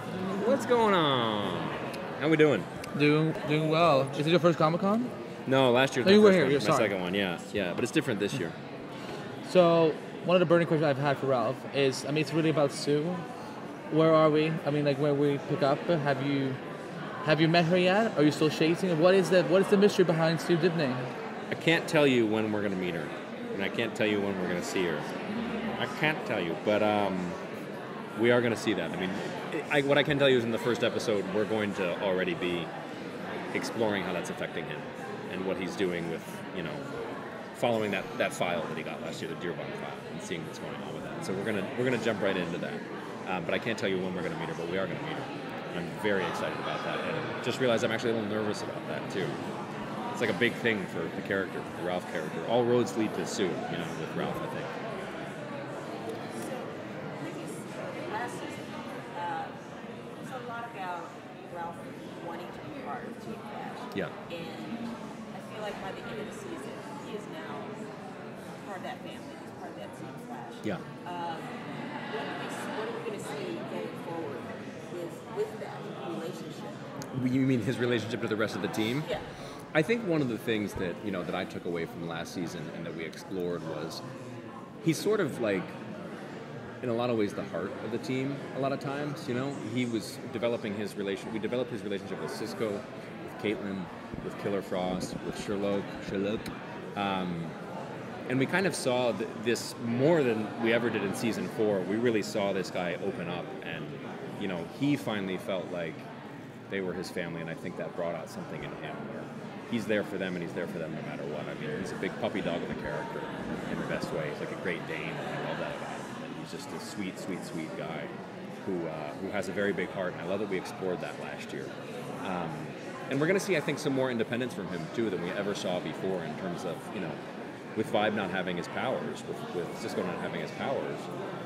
What's going on? How we doing? Doing doing well. Is it your first Comic Con? No, last year. Oh, you were here, one, you're my sorry. second one. Yeah, yeah, but it's different this year. So one of the burning questions I've had for Ralph is, I mean, it's really about Sue. Where are we? I mean, like where we pick up. Have you have you met her yet? Are you still chasing? What is the what is the mystery behind Sue Dibny? I can't tell you when we're gonna meet her, and I can't tell you when we're gonna see her. I can't tell you, but um, we are gonna see that. I mean, I, what I can tell you is in the first episode, we're going to already be exploring how that's affecting him and what he's doing with, you know, following that, that file that he got last year, the Dearborn file, and seeing what's going on with that. So we're gonna we're gonna jump right into that. Um, but I can't tell you when we're gonna meet her, but we are gonna meet her. I'm very excited about that, and just realized I'm actually a little nervous about that too. It's like a big thing for the character, the Ralph character. All roads lead to Sue, you know, with Ralph, I think. last season, uh, it's a lot about Ralph wanting to be part of Team Flash. Yeah. And I feel like by the end of the season, he is now part of that family. He's part of that Team Flash. Yeah. Um, what are we, what are we going to see going forward with, with that relationship? You mean his relationship to the rest of the team? Yeah. I think one of the things that you know that I took away from last season and that we explored was he's sort of like in a lot of ways the heart of the team a lot of times you know he was developing his relation we developed his relationship with cisco caitlin with killer frost with sherlock. Sherlock. Um, and we kind of saw th- this more than we ever did in season four. We really saw this guy open up and you know he finally felt like they were his family and i think that brought out something in him where he's there for them and he's there for them no matter what. I mean he's a big puppy dog of a character in the best way. He's like a great dane and i love that about him. And he's just a sweet sweet sweet guy who, uh, who has a very big heart and i love that we explored that last year. Um, and we're going to see i think some more independence from him too than we ever saw before in terms of you know with vibe not having his powers with, with cisco not having his powers